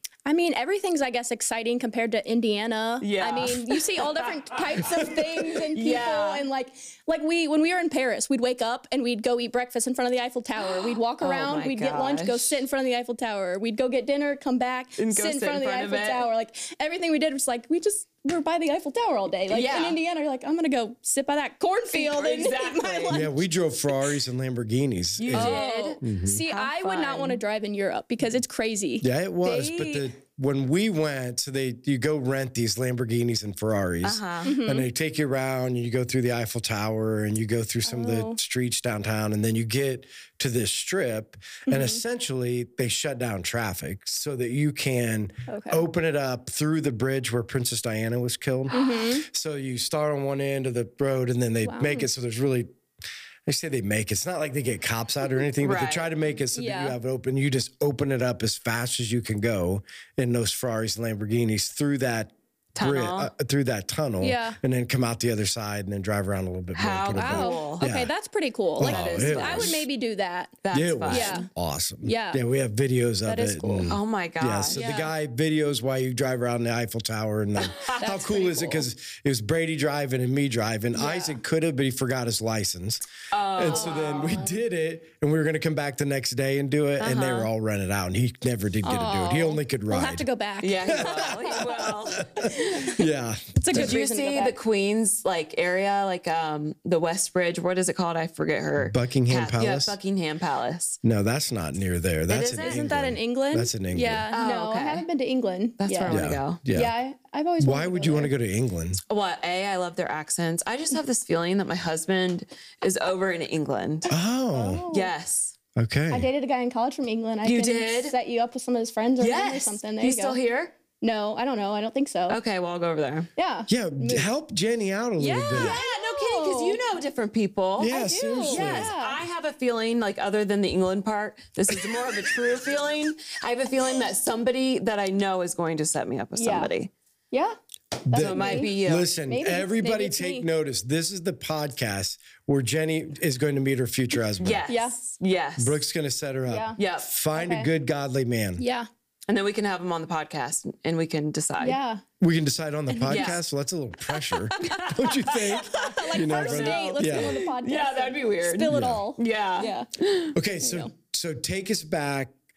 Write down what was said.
I mean everything's I guess exciting compared to Indiana. Yeah. I mean you see all different types of things and people Yeah. and like like we when we were in Paris, we'd wake up and we'd go eat breakfast in front of the Eiffel Tower. We'd walk around, Oh my we'd get lunch, go gosh. sit in front of the Eiffel Tower. We'd go get dinner, come back, And go sit in front of the of Eiffel it. Tower. Like everything we did was like we just we're by the Eiffel Tower all day. Like Yeah. in Indiana, you're like, I'm gonna go sit by that cornfield and eat my Exactly. lunch. Yeah, we drove Ferraris and Lamborghinis. You It- did. See, I would not want to drive in Europe because it's crazy. Yeah, it was. But They- the when we went, so they you go rent these Lamborghinis and Ferraris, Uh-huh. Mm-hmm. and they take you around, and you go through the Eiffel Tower, and you go through some Oh. of the streets downtown, and then you get to this strip, Mm-hmm. and essentially they shut down traffic so that you can Okay. open it up through the bridge where Princess Diana was killed. Mm-hmm. So you start on one end of the road, and then they make it so there's really. They say they make it. It's not like they get cops out or anything, but they Right. try to make it so that you Yeah. have it open. You just open it up as fast as you can go in those Ferraris and Lamborghinis through that bri- Tunnel. uh, through that tunnel, Yeah. and then come out the other side and then drive around a little bit more. How put it back. cool. Wow. Oh, Okay, that's pretty cool. Like That is I cool. would maybe do that. That's Yeah, it was fun. Yeah. awesome. Yeah. yeah, we have videos of That it. is cool. and- Oh my god. yeah, so the Ah, Yeah. guy videos while you drive around the Eiffel Tower, and then how That's cool pretty is it? cool. Because it was Brady driving and me driving. Isaac could have, but he forgot his license, and so then Oh. we did it, and we were gonna come back the next day and do it, and they were all rented out, and he never did get to do it. He only could ride. Uh-huh. We'll have to go back. Yeah, he will. He will. Yeah, It's a good Did you reason to go see the back. Queen's like area, like um the West Bridge? What is it called? I forget her. Buckingham Ca- Palace? Yeah, Buckingham Palace. no, that's not near there. That's isn't? in England. Isn't Isn't that in England? That's in England. Yeah. Oh, no, okay. I haven't been to England. That's yet. where I want to go. Yeah. Yeah, I, I've always. Why would you want to go to England? What? A, I love their accents. I just have this feeling that my husband is over in England. Oh, Yes. okay. I dated a guy in college from England. I You can did? set you up with some of his friends or, him or Yes. something. There He's you go. still here? No, I don't know. I don't think so. Okay, well, I'll go over there. Yeah. Yeah, d- help Jenny out a little bit. Yeah, no kidding, because you know different people. Yeah, do. seriously. Yes, I have a feeling like other than the England part, this is more of a true feeling. I have a feeling that somebody that I know is going to set me up with Yeah. somebody. Yeah. That- So it might be you. Listen, Maybe. everybody Maybe it's take me. notice. This is the podcast where Jenny is going to meet her future husband. Yes. Yeah. Yes. Brooke's going to set her up. Yeah. Yep. Find a Okay. good godly man. Yeah. And then we can have him on the podcast and we can decide. Yeah. We can decide on the podcast. Well, that's a little pressure, don't you think? Like You know, first but- date, let's Yeah. go on the podcast. Yeah, that'd be weird. Spill it all. yeah. Yeah. Okay, so so take us back.